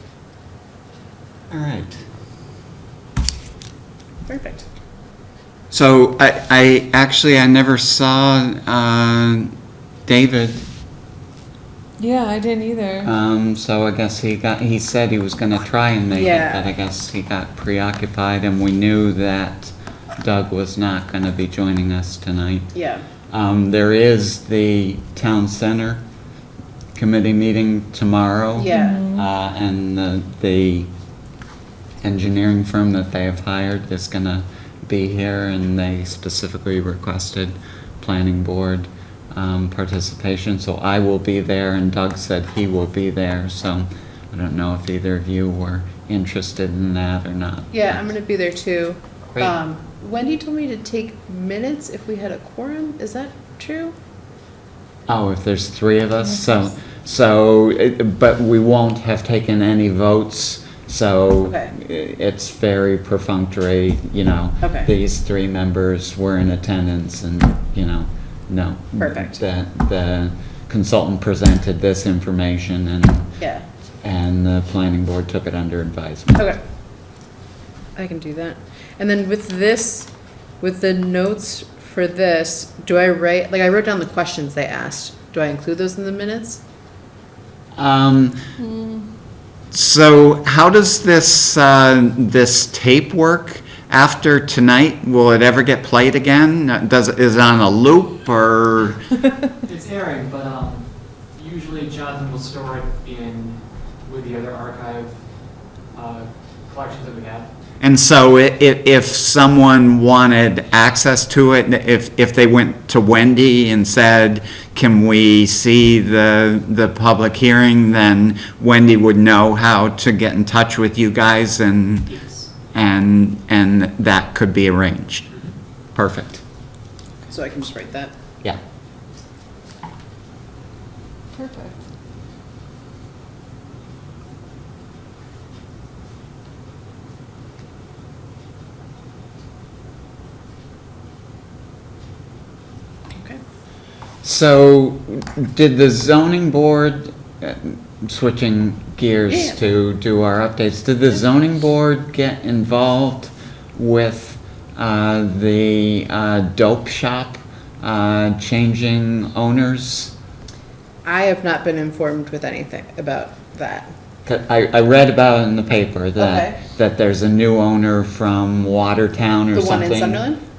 All right. Perfect. So I, I actually, I never saw uh, David, Yeah, I didn't either. um, so I guess he got, he said he was going to try and make it, Yeah. but I guess he got preoccupied, and we knew that Doug was not going to be joining us tonight. Yeah. Um, There is the Town Center Committee meeting tomorrow. Yeah, Uh, and the, the engineering firm that they have hired is gonna be here, and they specifically requested planning board, um, participation, so I will be there, and Doug said he will be there, so I don't know if either of you were interested in that or not. yeah, I'm gonna be there too. Great. Um, Wendy told me to take minutes if we had a quorum, is that true? Oh, if there's three of us, so, so, it- but we won't have taken any votes, so Okay. i- it's very perfunctory, you know. Okay. These three members were in attendance and, you know, no. Perfect. The, the consultant presented this information and, Yeah, and the planning board took it under advisement. okay. I can do that. And then with this, with the notes for this, do I write, like, I wrote down the questions they asked. Do I include those in the minutes? Um, so how does this, uh, this tape work after tonight? Will it ever get played again? Uh, Does, is it on a loop or? It's airing, but um, usually Jonathan will store it in, with the other archive uh, collections that we have. And so i- i- if someone wanted access to it, if, if they went to Wendy and said, can we see the, the public hearing, then Wendy would know how to get in touch with you guys and, Yes. and, and that could be arranged. Perfect. So I can just write that. Yeah. Perfect. Okay. So did the zoning board, uh, switching gears Yeah. to do our updates, did the zoning board get involved with uh, the uh, dope shop uh, changing owners? I have not been informed with anything about that. 'Cause I, I read about it in the paper Okay. that, that there's a new owner from Watertown or The one something. in Sunderland?